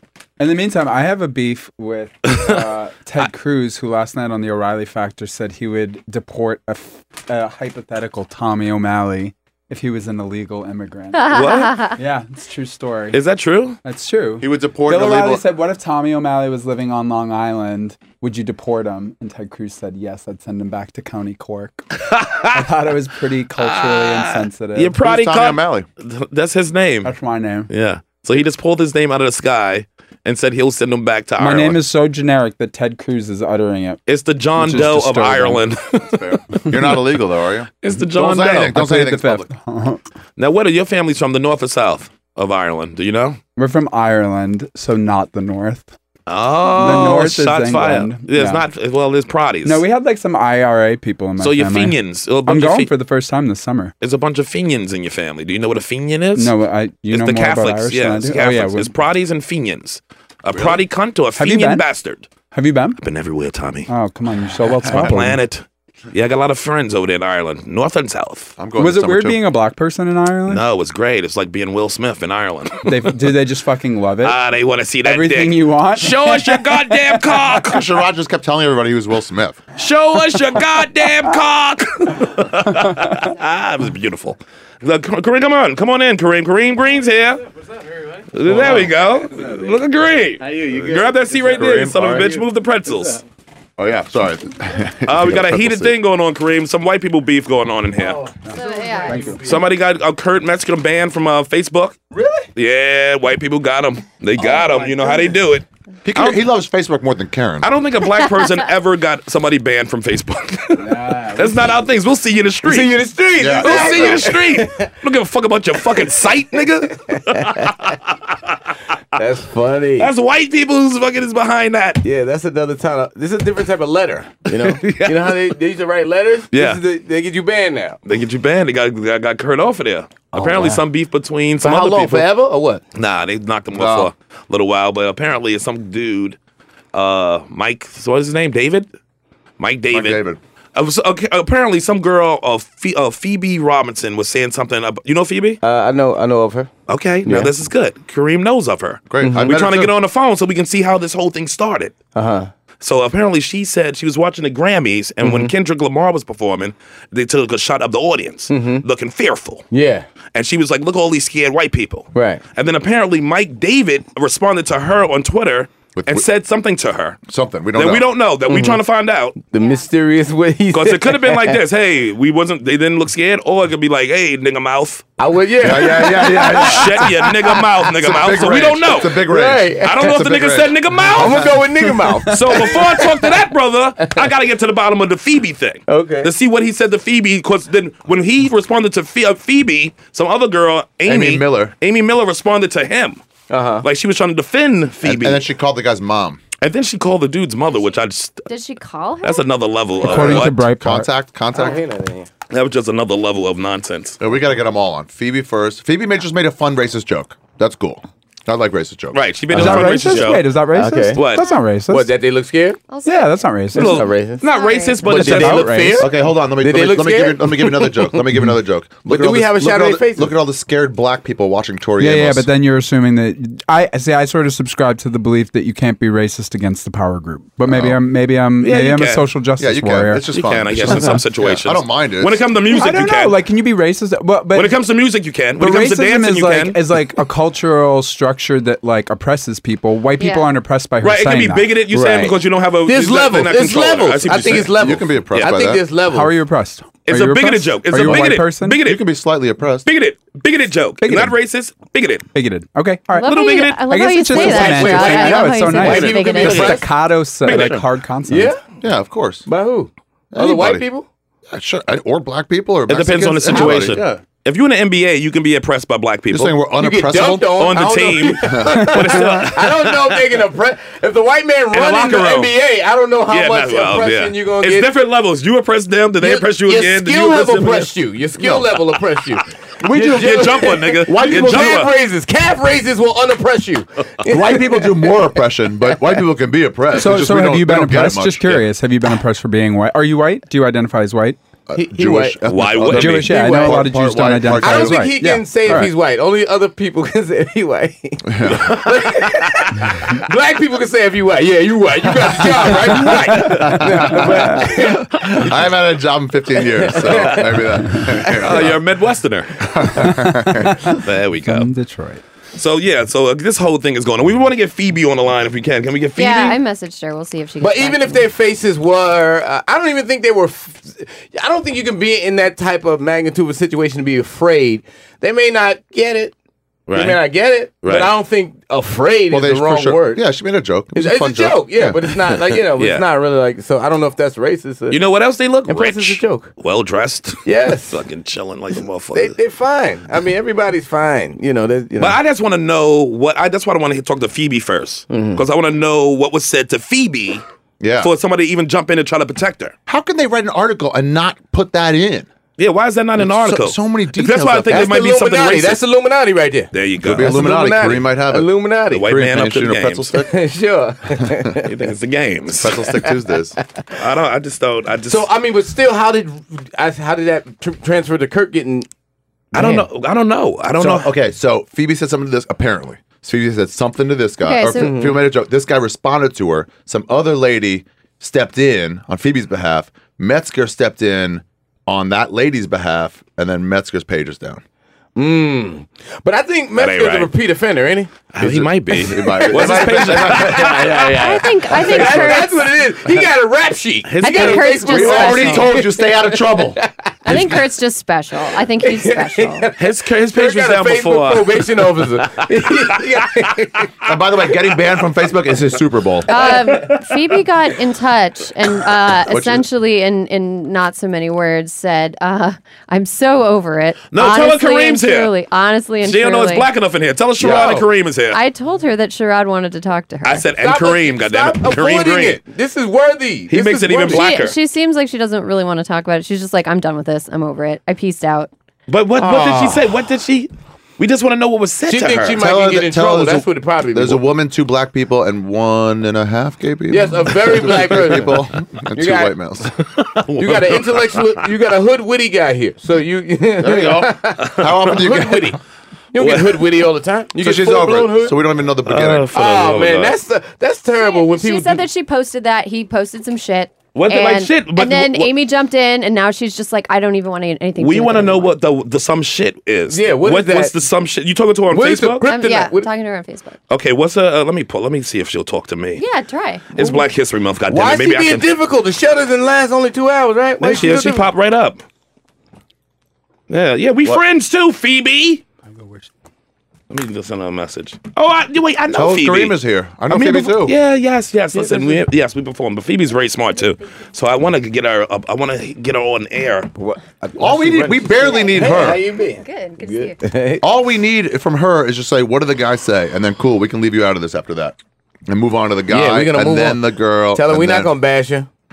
In the meantime, I have a beef with uh, Ted Cruz, who last night on the O'Reilly Factor said he would deport a, f- a hypothetical Tommy O'Malley if he was an illegal immigrant. What? yeah, it's a true story. Is that true? That's true. would deport Bill O'Reilly said, "What if Tommy O'Malley was living on Long Island? Would you deport him?" And Ted Cruz said, "Yes, I'd send him back to County Cork." I thought it was pretty culturally Ah, insensitive. You're probably Tommy caught- O'Malley? That's his name. That's my name. Yeah. So he just pulled his name out of the sky and said he'll send them back to My Ireland. name is so generic that Ted Cruz is uttering it. It's the John Which is Doe of disturbing. Ireland. You're not illegal though, are you? it's the John Don't say Doe. anything. Don't I say plead anything. the It's fifth. Now, where are your families from? The north or south of Ireland? Do you know? We're from Ireland, so not the North. Oh, The north is shots fired. England. Yeah, It's Yeah. not. Well, there's proddies. No, we had like some IRA people in my so your family. fenians. a I'm bunch of going fe- for the first time this summer. There's a bunch of fenians in your family. Do you know what a fenian is? No, I you it's know the more Catholics. about Irish yeah, than I it's do. Catholics. Oh yeah, we- it's proddies and fenians. A proddy cunt or a Have you fenian been? bastard. have you been? Been everywhere, Tommy. Oh come on, you're so well My spoken. planet. Yeah, I got a lot of friends over there in Ireland, north and south. I'm going. Was this it summer, weird too. being a black person in Ireland? No, it's great. It's like being Will Smith in Ireland. They, do they just fucking love it? ah, they want to see that Everything dick. you want. Show us your goddamn cock. Mr. Rogers kept telling everybody he was Will Smith. Show us your goddamn cock. ah, it was beautiful. Look, Kareem, come on, come on in, Kareem. Kareem Green's here. There we go. Look at Green. How you? You good? Grab that seat right there, you Kareem, son of a how are bitch. you? Move the pretzels. Oh yeah, sorry. Uh, we got a Purple heated seat. thing going on, Kareem. Some white people beef going on in here. So, yeah. Somebody got a Kurt Mexican banned from uh, Facebook. Really? Yeah, white people got him. They Oh got him. You know how they do it. He, can- he loves Facebook more than Karen. I don't think a black person ever got somebody banned from Facebook. That's not our things. We'll see you in the street. See you in the street. Yeah. We'll see you in the street. I don't give a fuck about your fucking site, nigga. That's funny. That's white people who's fucking is behind that. yeah, that's another time. of- This is a different type of letter. You know, you know how they, they used to write letters. Yeah. This is the, they get you banned now. They get you banned. They got got, got Kurt off of there. Oh, apparently, some beef between For some how other long? people. Forever or what? Nah, they knocked him Wow. off for a little while, but apparently it's some dude, uh, Mike. So what's his name? David. Mike David. David. I was- Uh, okay, apparently, some girl, uh, Phe- uh, Phoebe Robinson, was saying something. About, you know Phoebe? Uh, I know. I know of her. Okay, now Yeah. this is good. Kareem knows of her. Great. I We're met her trying to too. Uh-huh. get on the phone so we can see how this whole thing started. Uh huh. So apparently, she said she was watching the Grammys, and Mm-hmm. when Kendrick Lamar was performing, they took a shot of the audience Mm-hmm. looking fearful. Yeah. And she was like, look at all these scared white people. Right. And then apparently Mike David responded to her on Twitter With- and with- said something to her something we don't. that know. Mm-hmm. we don't know, that we're trying to find out. The mysterious way he. Because it could have been like this, hey, we wasn't, they didn't look scared. Or it could be like, hey, nigga mouth, I would. Yeah. Yeah, yeah, yeah, yeah. yeah. shut your nigga mouth, nigga mouh. Big So we range. don't know. It's a big range. Right. I don't know it's if a the big nigga range. said nigga I'm mouth. gonna go with nigga mouth. So before I talk to that brother, I gotta get to the bottom of the Phoebe thing. Okay. To see what he said to Phoebe, because then when he responded to Phe- uh, Phoebe, some other girl, Amy, Amy Miller. Amy Miller responded to him. Uh huh. Like she was trying to defend Phoebe, And, and then she called the guy's mom. she called the dude's mother, which I just Did she call her? that's another level. Of According to what? Breitbart. Contact, Oh, contact. that was just another level of nonsense. Yeah, Uh, we got to get them all on. Phoebe first. Phoebe made, just made a fun racist joke. That's cool. I like racist jokes. Right? She made Is a that racist racist? joke. Wait, is that racist? Okay. What? That's not racist. What? That they look scared? Also- yeah, that's not racist. Little- That's not racist. It's not Sorry. racist, but, But it's did just they look outrage. fair? Okay, hold on. Let me Did they let me, look let me give you, scared? let me give you another joke. Let me give you another joke. Look But at do all we the- have a look shot at at all their the- faces? Look at all the scared black people watching Tori yeah, yeah, Amos. but then you're assuming that I see. I sort of subscribe to the belief that you can't be racist against the power group, but maybe I'm maybe I'm maybe Oh. you I'm can. a social yeah, justice you warrior. can. It's just You fun. can, I It's guess, just in some fun. situations. I don't mind it. When it comes to music, I don't you know. can. Like, can you be racist? Well, but when it comes to music, you can. When it but comes to racism dancing, is you like can. is like a cultural structure that like oppresses people. White people Yeah. aren't oppressed by her Right, it can saying be that. bigoted. You saying Right. because you don't have a There's you're not- levels. you're not There's controlling her. levels. see what I you're think saying. it's levels. You can be oppressed I by think that. there's levels. How are you oppressed? It's Are a you bigoted oppressed? joke. It's Are a you a bigoted- white person? bigoted- You can be slightly oppressed. bigoted, bigoted joke. Bigoted. Not racist, bigoted. Bigoted. Okay. All right. I love Little how you- bigoted. I love I guess how you it's just say a that. semantic Josh. thing. No, I love it's how so you nice. say Maybe we could be bigoted. a Just- Staccato, so, like hard concepts. Yeah. Yeah, of course. By who? Other Anybody. white people? Yeah, sure. I- Or black people or It depends on the Mexicans, anybody. situation. Yeah. If you're in the NBA, you can be oppressed by black You're people saying we're You get dumped unoppressible? on on, the I don't know if team. you- but it's still, I don't know if they can oppress. If the white man the runs locker the room. NBA, I don't know how yeah, much not, well, oppression yeah. you're gonna It's get. different levels. You oppress them, then they oppress you your again. then skill you level them again. oppressed you. Your skill level oppressed you. We Your- do- Get jumper, nigga. White Get people calf jumper. raises. Calf raises will unoppress you. White people do more oppression, but white people can be oppressed. So, It's just so we have don't- you they been don't get it oppressed? much. Just curious. Have you been oppressed for being white? Are you white? Do you identify as white? Uh, He- he Jewish. white. Why ethnic- would other they be? Jewish. Yeah, I know a lot of Part- part white, Jews don't part identify I don't as He's think white. he Yeah. can say if All right. he's white. Only other people can say if he's white. Black people can say if you white. Yeah, you white. You got the job, right? You white. I haven't had a job in 15 years, so maybe that. Oh, you're a Midwesterner. there we go. From Detroit. So yeah, so uh, this whole thing is going on. We want to get Phoebe on the line if we can. Can we get Phoebe? Yeah, I messaged her. We'll see if she. but gets back even to if me. their faces were, uh, I don't even think they were. F- I don't think you can be in that type of magnitude of situation to be afraid. They may not get it. I Right. mean, I get it, Right. but I don't think afraid Well, they is the for wrong sure- word. Yeah, she made a joke. It was It's, a it's fun a joke, yeah, but it's not like you know, Yeah. it's not really like. So I don't know if that's racist. You know what else they look? And Rich. plus it's a joke. Well dressed. Yes. Fucking chilling like a motherfucker. they they're fine. I mean, everybody's fine. You know, they- you know. But I just want to know what I. That's why I want to talk to Phoebe first because I want to know what was said to Phoebe Yeah. for somebody to even jump in and try to protect her. How can they write an article and not put that in? Yeah, why is that not an so- article? so many That's why I details out think there that's might be something Illuminati. racist. That's Illuminati right there. there you go. Could be That's- Illuminati. Kareem might have it. Illuminati. The white Korean man up to shooting the a pretzel games. stick. sure. You think it's the games? pretzel stick Tuesdays. I don't. I just don't. I just. so I mean, but still, how did I, how did that tr- transfer to Kirk getting? I don't know. I don't know. Oh, I don't So, know. okay, so Phoebe said something to this, apparently. Phoebe said something to this guy. Okay, or so- Phoebe made a joke. This guy responded to her. Some other lady stepped in on Phoebe's behalf. Metzger stepped in on that lady's behalf, and then Metzger's page is down. But I think ain't Metzger's right. a repeat offender, ain't he? Uh, he might be. It might- What's his page? I think I think That's Kurt's, what it is. He got a rap sheet. I think Kurt's just we already special. told you stay out of trouble. I think Kurt's just special. I think he's special. His, his Kirk page was got a down Facebook before. probation officer. He got- and by the way, getting banned from Facebook is his Super Bowl. um, Phoebe got in touch and uh, you- essentially, in in not so many words, said, uh, "I'm so over it." No, tell her Honestly and Kareem's here. Truly, honestly and She don't know it's truly. black enough in here. Tell us Sharad and Yo. Kareem is here. I, I told her that Sherrod wanted to talk to her. said and Kareem. Goddamn it, Stop Kareem avoiding Green. it. This is worthy. This makes is it even worthy. black- she, blacker. she seems like she doesn't really want to talk about it. She's just like, "I'm done with this. I'm over it. I pieced out." But what, what did she say? What did she? We just want to know what was said She to thinks her. she might Tell her get that- in tell her trouble. there's That's a- what the probably There's a was. woman, two black people, and one and a half gay people. Yes, a very black person. people and You two got- white males. You got an intellectual. You got a hood witty guy here. So you. There you go. How often do you hood get? witty. You don't get hood witty all the time. You So get she's full over blown it. hood. So we don't even know the beginning. Oh, for the love oh of man, God. that's the, that's terrible when people. she said do- that she posted that he posted some shit. What the- and, like, shit, but and then wh- wh- Amy jumped in, and now she's just like, "I don't even want to anything." we want want to to know what the the some shit is. Yeah, what is that? What's the some shit? You talking to her on What is the Facebook? grip- I'm, yeah, kryptonite. What- talking to her on Facebook. okay, what's uh, uh? Let me pull. Let me see if she'll talk to me. Yeah, try. It's Black History Month. Goddamn Why it! is Maybe she I being can. difficult? The shutter doesn't last only two hours, right? Why There is she is. so She popped right up. Yeah, yeah. We friends too, Phoebe. Let me just send her a message. Oh, I, wait. I know Tell us Phoebe. Kareem is here. I know Phoebe befo- too. Yeah, yes, yes. Listen, we, yes, we perform, but Phoebe's very smart too. So I want to get her. Up, I want to get her on air. difficult? All we need, we barely need Hey, how her. you been? Good, good to see you. Good. All we need from her is just say, "What did the guy say?" And then, cool, we can leave you out of this after that, and move on to the guy, we're gonna and move then on. the girl. Tell her and we're then- not gonna bash her.